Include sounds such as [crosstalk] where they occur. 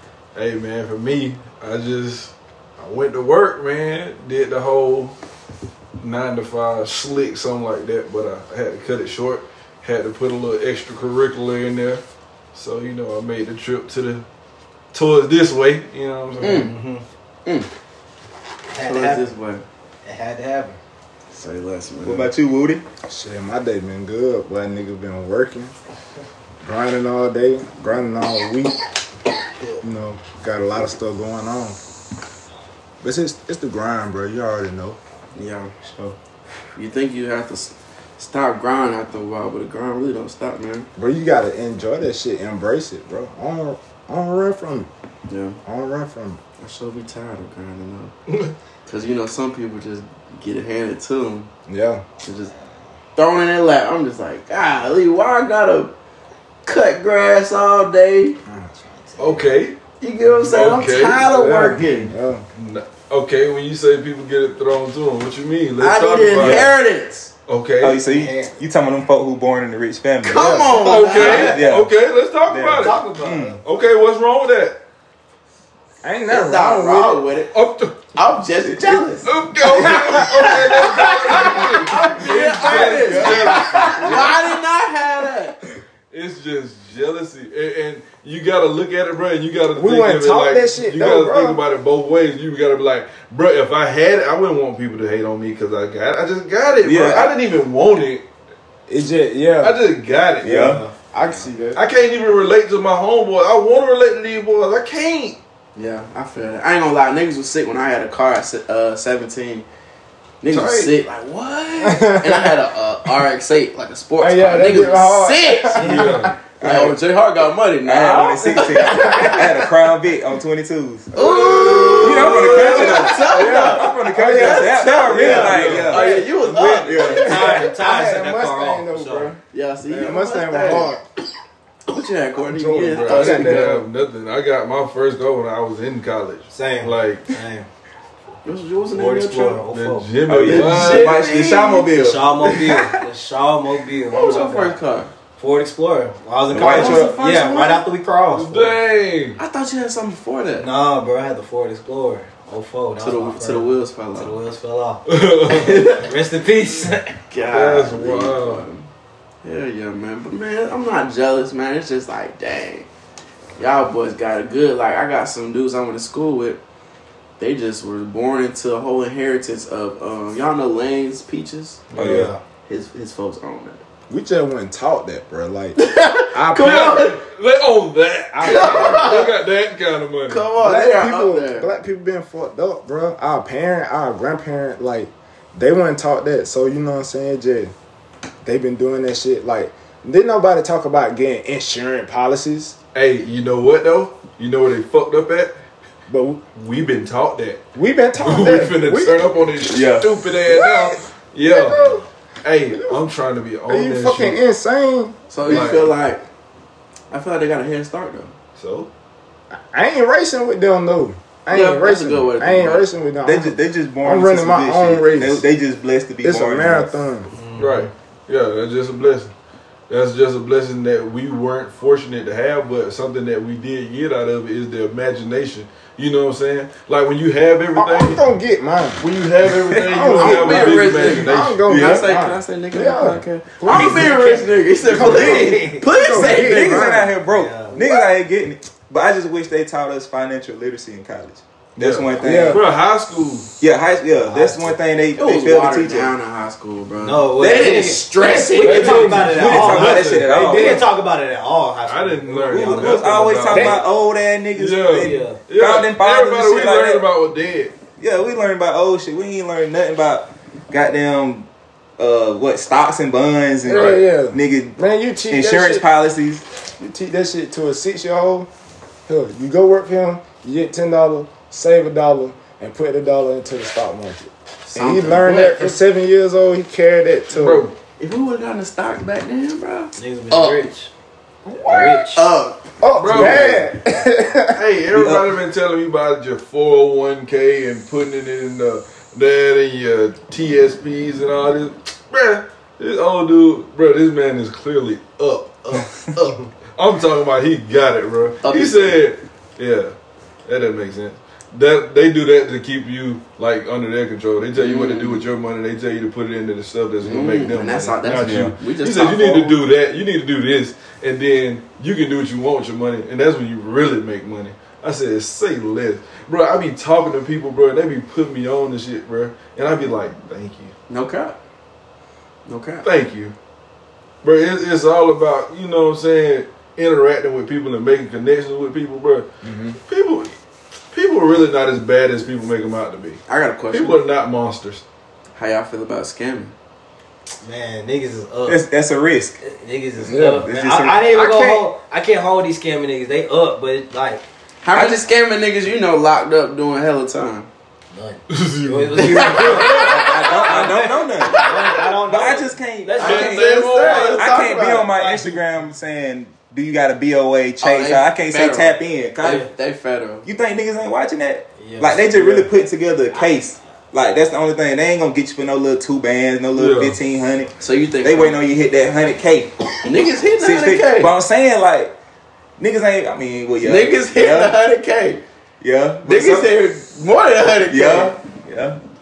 Hey, man. For me, I just I went to work, man. Did the whole nine to five slick, something like that. But I, I had to cut it short. Had to put a little extracurricular in there. So you know, I made the trip to the towards this way. You know what I'm saying? Mm-hmm. Mm. Had So it's to happen. this way. It had to happen. Say less, man. What about you, Woody? Shit, my day been good, but nigga been working, grinding all day, grinding all week. You know, got a lot of stuff going on. But it's- it's it's the grind, bro. You already know. Yeah. So, You think you have to s- stop grinding after a while, but the grind really don't stop, man. bro, you gotta enjoy that shit, embrace it, bro. I don't, I don't run from it. Yeah. I don't run from I sure be tired of grinding though. Cause you know some people just get it handed to them. it. Yeah, They're just thrown in their lap. I'm just like, golly, why I gotta cut grass all day? Okay. You get what I'm saying? Okay. I'm tired of Yeah. working. yeah. N- Okay, when you say people get it thrown to them, what you mean? Let's I talk need about it. inheritance. Okay. Oh, so you, you talking about them folk who born in a rich family? Come on. man. okay. Yeah. Okay. Let's talk Yeah. about it. Oh, Talk about it. Okay, what's wrong with that? Ain't nothing There's nothing wrong wrong with it. Up to, okay, I'm just jealous. okay, okay, let's talk about it. Yeah, It's honest. just Why didn't I have that? It's just jealousy, and, and you gotta look at it, bro. And you gotta We think wouldn't of it talk like, that shit, You though, gotta bro. think about it both ways. You gotta be like, bro, if I had it, I wouldn't want people to hate on me because I got, it. I just got it, bro. Yeah. I didn't even want it. It just I yeah. just got it. Yeah. I can see that. I can't even relate to my homeboy. I want to relate to these boys. I can't. Yeah, I feel that. I ain't gonna lie, niggas was sick when I had a car at se- uh, 17. Niggas Tight. was sick, like what? and I had a, uh RX8, like a [laughs] sports Hey, yeah, car. that Niggas bitch was hard. sick. Yeah. like, oh, J Hart got money I had one now. at 16. I had a Crown Vic on 22s. Ooh, you You know, I'm from the country though. yeah. I'm from the country though. so That, that was really Yeah. like, Oh yeah, yeah. you was up. Yeah. I Time, time had set a that car Mustang off. though, for bro. sure. Yeah, see, you Yeah, had a Mustang was hard. What you had, Courtney? Jordan, Yeah, bro, uh, I didn't that. have nothing. I got my first goal when I was in college. Same, like, Like same. what was, what was the name Ford of your truck? Explorer, the 04. Jimmy. Oh, yeah. Bud, My- The The Shawmobile. Shawmobile. The Shawmobile. What was your first car? Ford Explorer. Well, I was in The white college. truck. First Yeah, one? right after we crossed. Dang. I thought you had something before that. Nah, bro, I had the Ford Explorer. 04. That to was my the first. to the wheels fell Till the off. wheels fell off. [laughs] Rest in peace. That's God, wild. Hell yeah, man. But man, I'm not jealous, man. It's just like, dang, y'all boys got it good. Like I got some dudes I went to school with. They just were born into a whole inheritance of um, y'all know Lane's Peaches. Oh, yeah. His his folks own that. We just wouldn't talk that, bro. [laughs] Like, I Come parent- on, Let on that. I- I got that kind of money. come on. Oh, they black are up people, there. black people being fucked up, bro. Our parent, our grandparent, like they wouldn't talk that. So you know what I'm saying, Jay? They been doing that shit. Like, did nobody talk about getting insurance policies? Hey, you know what though? You know where they fucked up at? But we- We been taught that. [laughs] we been we talking that. finna We- turn up on this Yeah. stupid ass now. Yeah. Hey, I'm trying to be on Are you that fucking shit. insane? so you Like- feel like I feel like they got a head start though. So I ain't racing with them though. I ain't Yeah, that's a racing. good way to I ain't think about it. racing with them. They just, they just born I'm into running some my good own shit. race. They, they just blessed to be it's a born. in marathon. right. Yeah, that's just a blessing. That's just a blessing that we weren't fortunate to have, but something that we did get out of it is the imagination. You know what I'm saying? Like when you have I, I'm everything, gonna get mine. when you have everything, you I'm don't being have a big rich nigga. I'm gonna imagination. Can I get say, mine. can I say nigga Yeah. on the podcast? I'm being a rich nigga. He said, please, Please. please Go say ahead, Niggas nigga. ain't out here broke. Yeah. Niggas out here getting it. But I just wish they taught us financial literacy in college. That's Yeah. one thing. Yeah. Yeah, Bro, high school. high, yeah that's one thing they, It they was failed to watered teach us. down in high school, bro. [laughs] No, they it didn't wasn't. stress We it. didn't talk about it We at didn't talk all. about that shit at all. We didn't talk about it at all. high I school. didn't learn. We was, we nothing was always about talking that. about old ass niggas. Yeah. and Yeah, Founding fathers and everybody we shit like learned that. about was dead. Yeah, we learned about old shit. We ain't learned nothing about goddamn uh what stocks and bonds and Yeah, yeah. nigga Man, you teach that insurance shit. policies. You teach that shit to a six year old. Hell, you go work for him. You get ten dollar, save a dollar, and put the dollar into the stock market. And he Something. learned But that from seven years old. He carried that to Bro, If we would have gotten the stock back then, bro, Niggas been Up. rich. Rich. uh, oh Bro. man, hey, everybody been telling me about your 401k and putting it in the, that and your TSPs and all this. Bruh, this old dude, bro, this man is clearly up, up, [laughs] up. I'm talking about he got it, bro. Up He is- said, yeah, that doesn't make sense. That they do that to keep you like under their control. They tell you what to Mm. do with your money. They tell you to put it into the stuff that's gonna make them. and that's money, all. That's not you. We He just said you talked need forward. to do that. You need to do this, and then you can do what you want with your money, and that's when you really make money. I said, say less, bro. I be talking to people, bro. and They be putting me on and shit, bro. And I be like, thank you, No cap. No cap. thank you, bro. It's, it's all about you know what I'm saying, interacting with people and making connections with people, bro. Mm-hmm. People, people are really not as bad as people make them out to be. I got a question. People are not monsters. How y'all feel about scamming? Man, niggas is up. That's that's a risk. Niggas is Yeah, up. it's man. just a- I, I didn't I even go can't- hold. I can't hold these scamming niggas. They up, but it's like How many scamming niggas you know locked up doing hella time? [laughs] none. It Zero. was- it was zero. I don't, I don't know nothing. I don't know. But I just can't. Let's I just- can't, let's- let's I talk can't be about on my it. Like- Instagram saying, "Do you got a BOA chase?" they I can't say federal. tap in. 'cause I- They, they federal. you think niggas ain't watching that? Yeah. Yeah. Like they just really put together a case. Like that's the only thing. They ain't gonna get you for no little two bands, no little Yeah. fifteen hundred. So you think They waiting on you hit that hundred K. niggas hit the Six hundred fifty. k? But I'm saying like niggas ain't I mean well yeah. Niggas hit the yeah, hundred k. yeah. But Niggas some- hit more than hundred k. Yeah. Yeah.